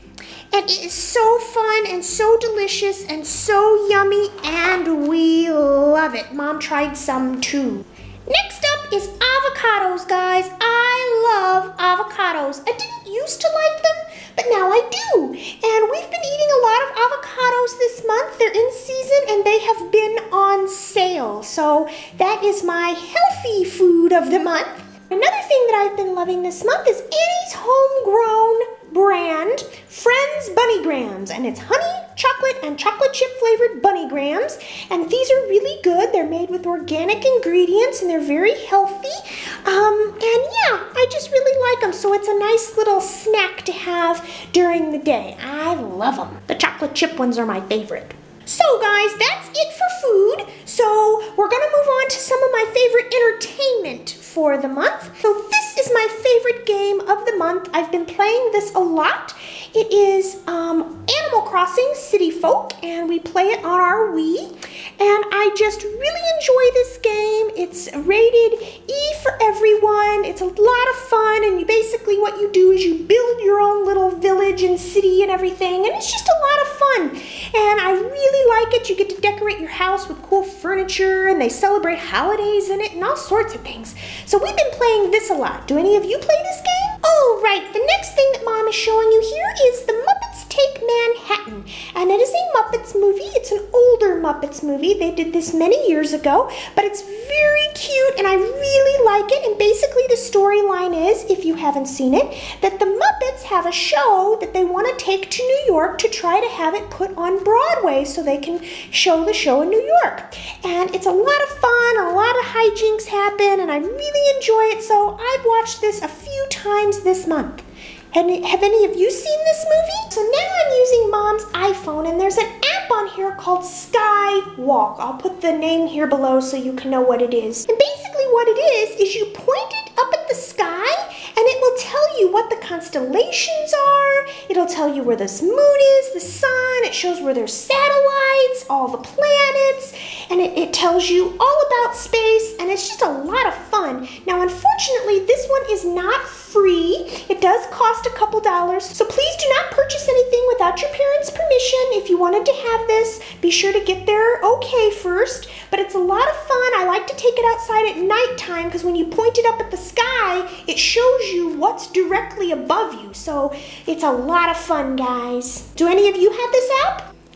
And it is so fun and so delicious and so yummy, and we love it. Mom tried some too. Next up is avocados, guys. I love avocados. I didn't used to like them, but now I do. And we've been eating a lot of avocados this month. They're in season and they have been on sale. So that is my healthy food of the month. Another thing that I've been loving this month is it's honey, chocolate, and chocolate chip flavored Bunny Grahams. And these are really good. They're made with organic ingredients and they're very healthy. Um, and yeah, I just really like them. So it's a nice little snack to have during the day. I love them. The chocolate chip ones are my favorite. So guys, that's it for food. So we're gonna move on to some of my favorite entertainment for the month. So this is my favorite game of the month. I've been playing this a lot. It is um, Animal Crossing City Folk, and we play it on our Wii. And I just really enjoy this game. It's rated E for everyone. It's a lot of fun, and you basically what you do is you build your own little village and city and everything, and it's just a lot of fun. And I really like it. You get to decorate your house with cool furniture, and they celebrate holidays in it and all sorts of things. So we've been playing this a lot. Do any of you play this game? All right, the next thing that Mom is showing you here is The Muppets Take Manhattan. And it is a Muppets movie. It's an Muppets movie. They did this many years ago, but it's very cute and I really like it. And basically the storyline is, if you haven't seen it, that the Muppets have a show that they want to take to New York to try to have it put on Broadway so they can show the show in New York. And it's a lot of fun, a lot of hijinks happen, and I really enjoy it. So I've watched this a few times this month. And have any of you seen this movie? So now I'm using mom's iPhone and there's an app on here called Skywalk. I'll put the name here below so you can know what it is. And basically what it is, is you point it up at the sky and it will tell you what the constellations are. It'll tell you where this moon is, the sun. It shows where there's satellites, all the planets, and it, it tells you all about space and it's just a lot of fun. Now unfortunately this one is not free. It does cost a couple dollars, so please do not purchase anything without your parents' permission. If you wanted to have this, be sure to get their okay first. But it's a lot of fun. I like to take it outside at nighttime because when you point it up at the sky, it shows you what's directly above you. So it's a lot of fun, guys. Do any of you have this app?